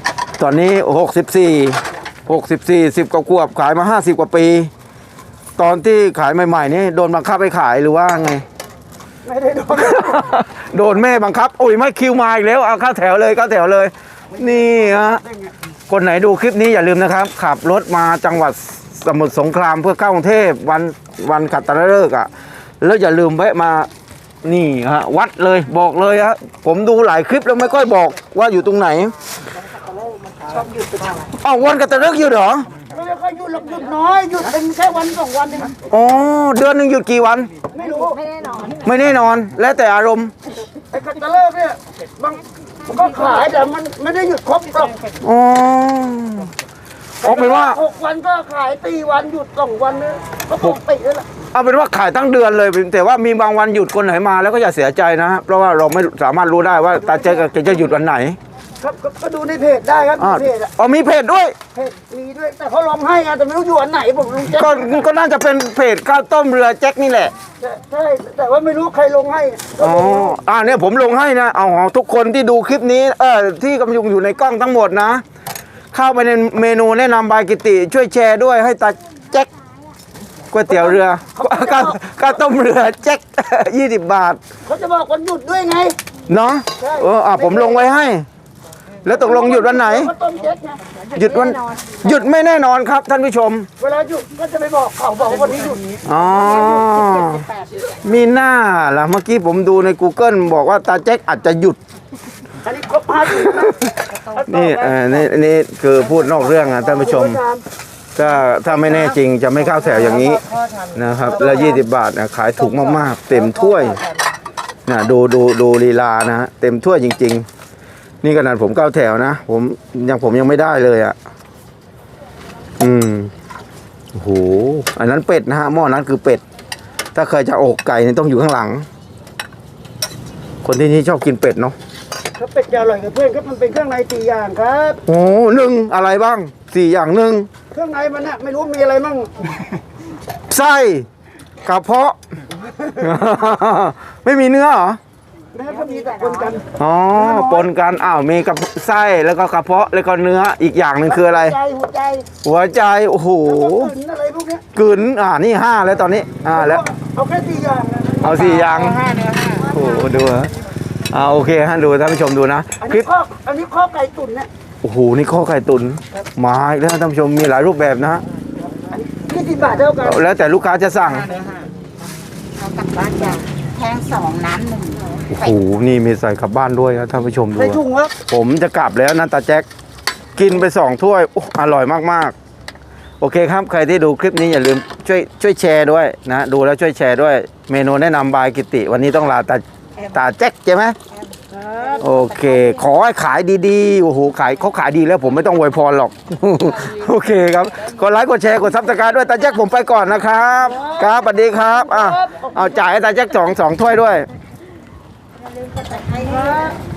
ตอนนี้หกสิบสี่หกสิบสี่สิบกว่าขวบขายมาห้าสิบกว่าปี ตอนที่ขายใหม่ๆนี่โดนบังคับไปขายหรือว่าไง ไม่ได้โดนโดนแม่บังคับ โอ้ยไม่คิวมาอีกแล้วเอาเข้าแถวเลยเข้าแถวเลย นี่ฮะ คนไหนดูคลิปนี้อย่าลืมนะครับ ขับรถมาจังหวัด สมุทรสงครามเพื่อเข้ากรุงเทพวันวันขัตฤกษ์อะแล้วอย่าลืมแวะมานี่ฮะวัดเลยบอกเลยฮะผมดูหลายคลิปแล้วไม่ค่อยบอกว่าอยู่ตรงไหนอ้าววันขัตฤกษ์อยู่เหรอไม่ได้ค่อยหยุดหรอกหยุดน้อยหยุดเป็นแค่วันสองวันเองอ๋อเดือนหนึ่งหยุดกี่วัน ไม่รู้ไม่แน่นอนไม่แน่นอนแล้วแต่อารมณ์ไอ้กัตเตอร์เลิกเนี่ยบางมันก็ขายแต่มันไม่ได้หยุดครบหรอกอ๋อ เอาเป็นว่า หกวันก็ขายตีวันหยุดสองวันเนี่ยก็ปกติแล้วล่ะเอาเป็นว่าขายทั้งเดือนเลยแต่ว่ามีบางวันหยุดคนไหนมาแล้วก็อย่าเสียใจนะฮะเพราะว่าเราไม่สามารถรู้ได้ว่าตาเจ๊กบจะหยุดวันไหนครับก็ก็ดูในเพจได้ครับอ๋อในเพจอะอ๋อมีเพจด้วย เพจมีด้วยแต่เขาลงให้อะแต่ไม่รู้อยู่อันไหนผมลุงแจ๊คก็ก็น่าจะเป็นเพจข้าวต้มเรือแจ็คนี่แหละ ใช่แต่ว่าไม่รู้ใครลงให้ก็อ๋อ ไม่รู้อ่าเนี่ยผมลงให้นะ เอาเอาทุกคนที่ดูคลิปนี้ เออที่กำลังอยู่ในกล้องทั้งหมดนะ เข้าไปในเมนูแนะนำบายกิติ ช่วยแชร์ด้วยให้ตาแจ็คก๋วยเตี๋ยวเรือข้าวข้าวต้มเรือแจ็คยี่สิบบาทเขาจะบอกวันหยุดด้วยไง เนาะใช่เอออะผมลงไว้ให้ แล้วตกลงหยุดวันไหน เขาต้มเจ๊กไงหยุดวัน หยุดไม่แน่นอนครับท่านผู้ชม เวลาหยุดก็จะไปบอกเขาบอกว่าวันนี้หยุดอ๋อ มีหน้าล่ะ เมื่อกี้ผมดูใน Google บอกว่าตาแจ็คอาจจะหยุด อันนี้ครบห้าถุงนะ นี่เออนี่นี่คือพูดนอกเรื่องนะท่านผู้ชม ถ้าถ้าไม่แน่จริงจะไม่เข้าแถวอย่างนี้นะครับ แล้ว20บาทนะขายถูกมากๆ เต็มถ้วยนะดูดูดูลีลานะฮะเต็มถ้วยจริง ๆ นี่ขนาดผมเข้าแถวนะ ผมยังผมยังไม่ได้เลยอะ อืมโอ้โหอันนั้นเป็ดนะฮะหม้อนั้นคือเป็ด ถ้าเคยจะอกไก่นี่ต้องอยู่ข้างหลัง คนที่นี่ชอบกินเป็ดเนาะ เขาเป็ดจะอร่อยกับเพื่อนครับมันเป็นเครื่องในสี่อย่างครับ โอ้หนึ่งอะไรบ้างสี่อย่างหนึ่งเครื่องในมันน่ะไม่รู้มีอะไรมั่งไส้กระเพาะ ไม่มีเนื้อเหรอแม้ก็มีแต่คนกันอ๋อปนกันอ้าวมีกับไส้แล้วก็กระเพาะแล้วก็เนื้ออีกอย่างหนึ่งคืออะไรใจหัวใจหัวใจโอ้โหแล้วก็กลืนอะไรพวกเนี้ยกลืนอ่านี่ห้าแล้วตอนนี้ อ่าแล้ว เอาแค่สี่อย่างนะ เอาสี่อย่างโอ้โหดูฮะ อ่าโอเคฮะดูท่านผู้ชมดูนะอันคลินี้ปข้ออันนี้ข้อไก่ตุ๋นเนี่ยโอ้โหนี่ข้อไก่ตุนมาอีกแล้วท่านผู้ชมมีหลายรูปแบบนะยี่สิบบาทเท่ากันแล้วแต่ลูกค้าจะสั่งเอากลับบ้านจ้ะแทงสองน้ำหนึ่งโอ้โหนี่มีใส่กลับบ้านด้วยครับท่านผู้ชมดู ใส่ถุงครับผมจะกลับแล้วนะตาแจ็คกินไปสองถ้วยโอ้อร่อยมากๆ โอเคครับใครที่ดูคลิปนี้อย่าลืมช่วยช่วยแชร์ด้วยนะดูแล้วช่วยแชร์ด้วย เมนูแนะนำบายกิติ วันนี้ต้องลาตา ตาแจ็คใช่ไหมโอเค ขอให้ขายดีๆ โอ้โห ขายเขาขายดีแล้วผมไม่ต้องอวยพรหรอก โอเคครับ กดไลค์ กดแชร์ กดซับสไครต์ด้วย ตาแจ็คผมไปก่อนนะครับ ครับสวัสดีครับ อะ เอาจ่ายให้ตาแจ็คสองสองถ้วยด้วย